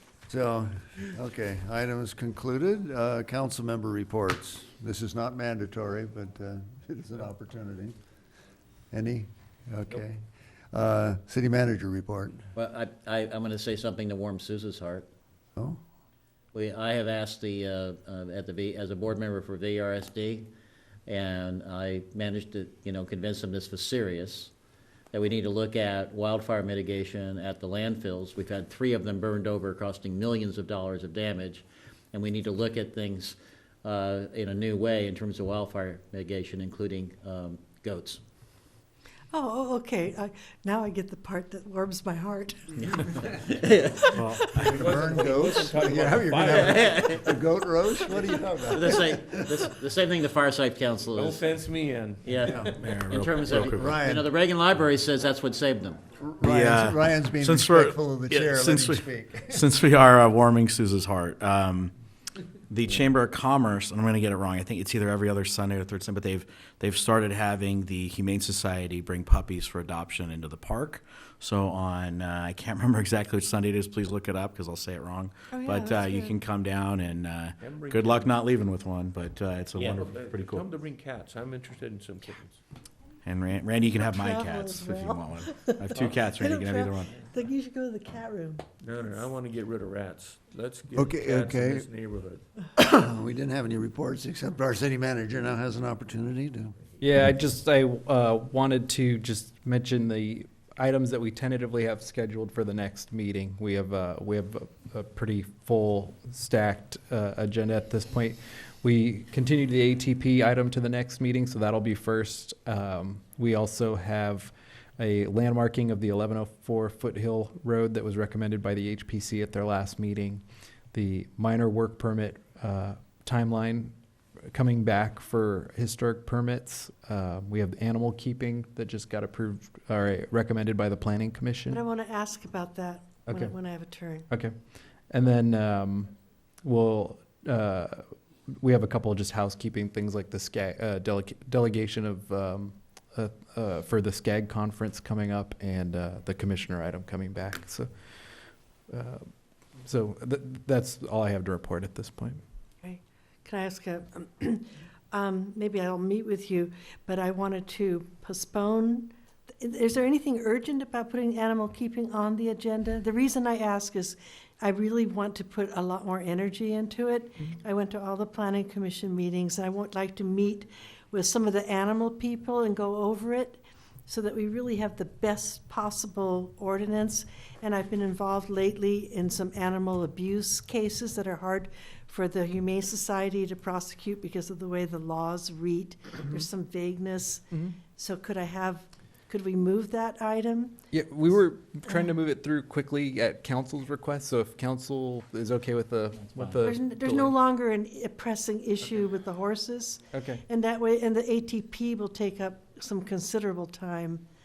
So, okay, item is concluded. Uh, Council member reports. This is not mandatory, but uh, it is an opportunity. Any? Okay. Uh, City manager report. Well, I, I, I'm gonna say something to warm Sousa's heart. Oh, We, I have asked the, uh, uh, at the V, as a board member for VRSD, and I managed to, you know, convince them this was serious, that we need to look at wildfire mitigation at the landfills. We've had three of them burned over, costing millions of dollars of damage, and we need to look at things uh, in a new way in terms of wildfire mitigation, including um, goats. Oh, oh, okay. I, now I get the part that warms my heart. you're gonna burn goats? Yeah, you're gonna have a goat roast? What are you talking about? The same, the the same thing the fireside council Don't is, fence me in. yeah, Uh, in terms of, you Ryan. know, the Reagan Library says that's what saved them. uh, Ryan's- Ryan's being since we're- respectful of the yeah, chair. Let him since we- speak. Since we are uh, warming Sousa's heart, um, the Chamber of Commerce, and I'm going to get it wrong. I think it's either every other Sunday or third Sunday, but they've they've started having the Humane Society bring puppies for adoption into the park. So on, uh, I can't remember exactly which Sunday it is. Please look it up because I'll say it wrong. Oh, yeah, but uh, that's you good. can come down and uh, And bring good luck not leaving with one. But uh, it's a Yeah. wonderful, pretty cool. Come to bring cats. I'm interested in some kittens. And Ran- Randy, you can have my Travel cats as if you well. want one. I have two cats. I Randy, don't you can have either travel- one. Think you should go to the cat room. No, no, I want to get rid of rats. Let's get Okay, cats okay. in this neighborhood. Oh, We didn't have any reports, except our city manager now has an opportunity to. Yeah, I just, I uh, wanted to just mention the items that we tentatively have scheduled for the next meeting. We have, uh, we have a- a pretty full stacked uh, agenda at this point. We continue the ATP item to the next meeting, so that'll be first. Um, We also have a landmarking of the 1104 Foothill Road that was recommended by the HPC at their last meeting. The minor work permit uh, timeline coming back for historic permits. Uh, we have animal keeping that just got approved or recommended by the planning But I commission. want to ask about that when, I, Okay. when I have a turn. Okay, and then um, we'll uh, we have a couple of just housekeeping things like the SCAG uh, delega- delegation of um, uh, uh, for the SCAG conference coming up and uh, the commissioner item coming back. So. Uh, so th- that's all I have to report at this point. Can I ask a? um, maybe I'll meet with you, but I wanted to postpone. Is there anything urgent about putting animal keeping on the agenda? The reason I ask is I really want to put a lot more energy into it. I went to all the planning commission meetings. I would like to meet with some of the animal people and go over it so that we really have the best possible ordinance. And I've been involved lately in some animal abuse cases that are hard for the Humane Society to prosecute because of the way the laws read. There's some vagueness. So could I have, could we move that item? Yeah, we were trying to move it through quickly at council's request, so if council is okay with the, with the. There's, n- there's no delay. longer an a pressing issue with the horses. Okay, And that way, and the ATP will take up some considerable time.